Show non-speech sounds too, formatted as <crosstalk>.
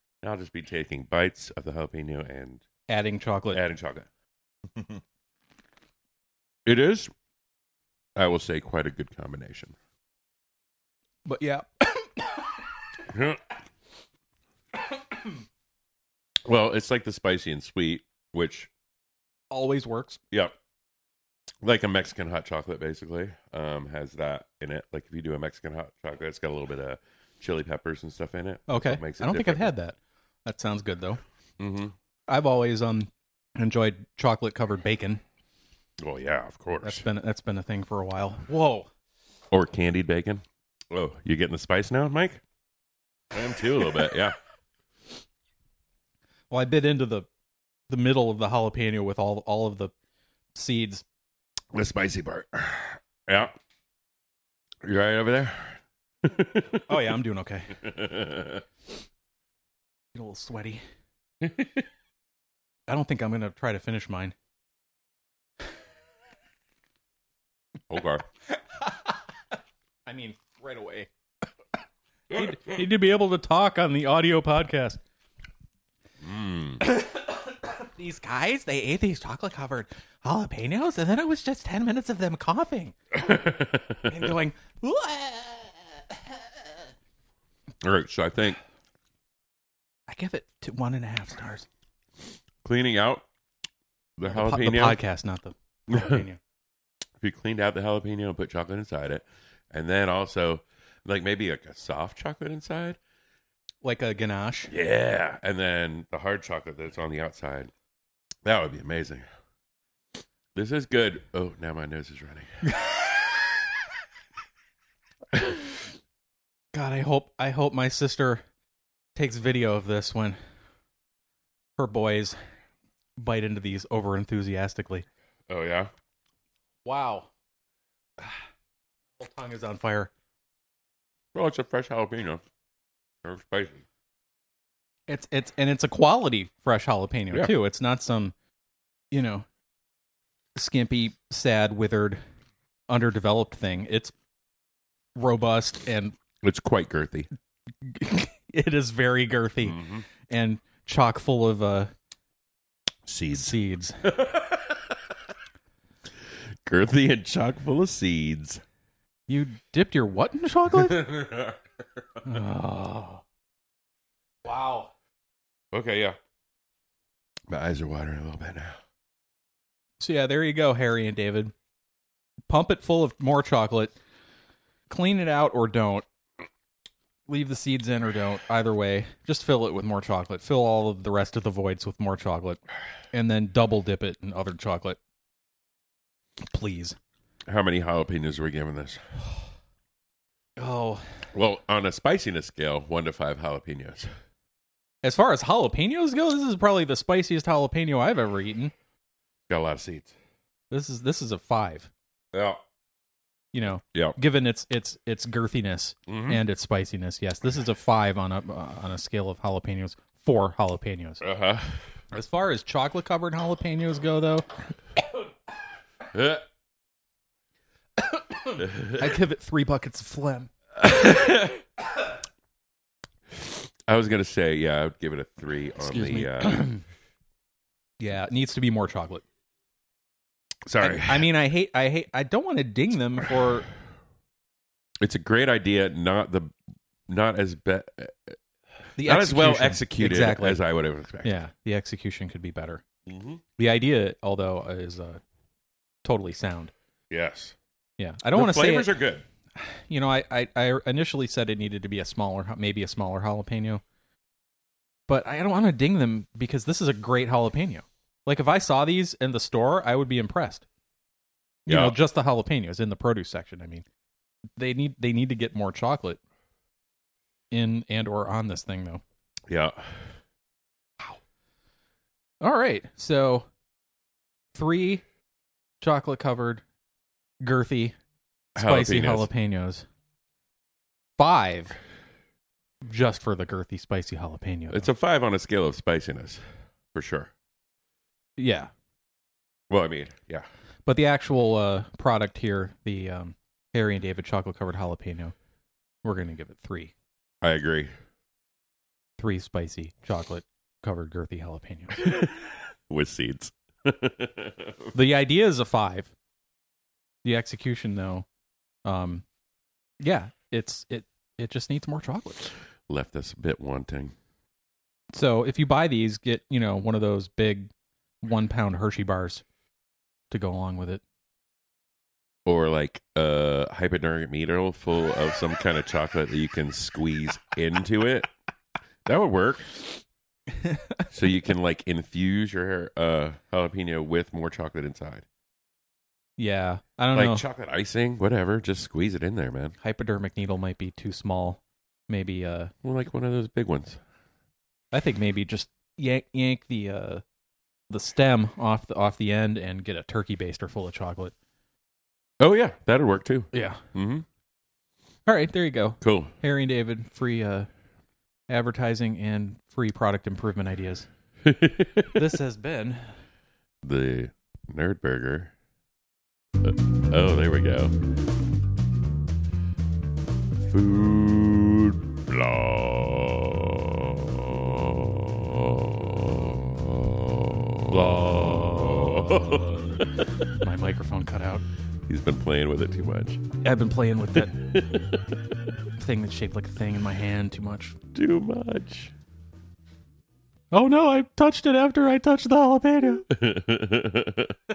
I'll just be taking bites of the jalapeno and adding chocolate. adding chocolate. <laughs> it is, I will say, quite a good combination. But yeah. <coughs> well, it's like the spicy and sweet, which Always works. Yep. Like a Mexican hot chocolate, basically, um, has that in it. Like if you do a Mexican hot chocolate, it's got a little bit of chili peppers and stuff in it. Okay. That makes it I don't think I've had that. That sounds good though. Mm-hmm. I've always um enjoyed chocolate covered bacon. Well, yeah, of course. That's been that's been a thing for a while. Whoa. or candied bacon. Oh, you getting the spice now, Mike? I am too a little bit. Yeah. Well, I bit into the the middle of the jalapeno with all all of the seeds. <laughs> The spicy part. <sighs> Yeah. You all right over there? <laughs> <laughs> Oh yeah, I'm doing okay. yeah. Get a little sweaty. I don't think I'm gonna try to finish mine. okay. I mean, right away. <coughs> need, need to be able to talk on the audio podcast. Mm. <coughs> These guys, they ate these chocolate covered jalapenos, and then it was just 10 minutes of them coughing and going, I <laughs> all right. So I think give it to one and a half stars. cleaning out the The, po- the jalapeno. podcast, not the jalapeno. if you cleaned out the jalapeno and put chocolate inside it, and then also like maybe like a soft chocolate inside, like a ganache. yeah, and then the hard chocolate that's on the outside, that would be amazing. This is good. Oh, now my nose is running. God, I hope I hope my sister takes video of this when her boys bite into these over enthusiastically. Oh yeah, <sighs> Wow. Whole tongue is on fire. Well, it's a fresh jalapeno. They're spicy. It's it's and it's a quality fresh jalapeno Yeah. too. It's not some, you know, skimpy, sad, withered, underdeveloped thing. It's robust and <laughs> It's quite girthy. it is very girthy Mm-hmm. and chock full of uh, <laughs> Seeds. seeds. Girthy and chock full of seeds. You dipped your what in <laughs> <laughs> chocolate? okay, oh. Wow. yeah. My eyes are watering a little bit now. So yeah, there you go, Harry and David. Pump it full of more chocolate. Clean it out or don't. Leave the seeds in or don't. Either way, just fill it with more chocolate. Fill all of the rest of the voids with more chocolate, and then double dip it in other chocolate. Please. How many jalapenos are we giving this? Oh, Well, on a spiciness scale, one to five jalapenos. as far as jalapenos go, this is probably the spiciest jalapeno I've ever eaten. Got a lot of seeds. This is this is a five. Yeah. You know, Yeah. given its its its girthiness. Mhm. and its spiciness. Yes, this is a five on a uh, on a scale of jalapenos. Four <laughs> jalapenos. Uh-huh. <coughs> As far as chocolate covered jalapenos go, though, Uh I give it three buckets of phlegm. I was gonna say, yeah, I would give it a three on Excuse the. me. <coughs> Uh, <clears throat> yeah, it needs to be more chocolate. sorry, I, I mean, I hate, I hate, I don't want to ding them for. it's a great idea. Not the, not as be, not The as well execution. executed Exactly. as I would have expected. yeah, the execution could be better. Mm-hmm. The idea, although, is uh, totally sound. Yes, Yeah, I don't the want to say. flavors It, are good. you know, I, I I initially said it needed to be a smaller, maybe a smaller jalapeno, but I don't want to ding them because this is a great jalapeno. Like if I saw these in the store, I would be impressed. You Yeah. know, just the jalapenos in the produce section. I mean, they need they need to get more chocolate in and or on this thing though. Yeah, All right, so three chocolate covered, girthy spicy Jalapenos. jalapenos. Five, just for the girthy spicy jalapeno. It's a five on a scale of spiciness, for sure. yeah, Well, I mean, yeah, but the actual uh, product here, the um, Harry and David chocolate covered jalapeno, we're gonna give it three, I agree. three spicy chocolate covered girthy jalapeno. <laughs> With seeds. the idea is a five. The execution, though, um, yeah, it's it it just needs more chocolate. Left us a bit wanting. So if you buy these, get you know one of those big one pound Hershey bars to go along with it. Or like a hypodermic needle full of some kind of chocolate that you can <laughs> squeeze into it. That would work. so you can like infuse your uh, jalapeno with more chocolate inside. Yeah, I don't Like know. chocolate icing, whatever. Just squeeze it in there, man. Hypodermic needle might be too small. Maybe uh, Well, like one of those big ones. I think maybe just yank yank the uh the stem off the off the end and get a turkey baster full of chocolate. Oh, yeah. That'd work too. Yeah. hmm All right, there you go. Cool. <laughs> Harry and David, free uh advertising and free product improvement ideas. this has been the nerd burger. Uh, oh, there we go. Food blog. my microphone cut out. <laughs> He's been playing with it too much. I've been playing with that <laughs> thing that's shaped like a thing in my hand too much. Too much. Oh no, I touched it after I touched the jalapeno.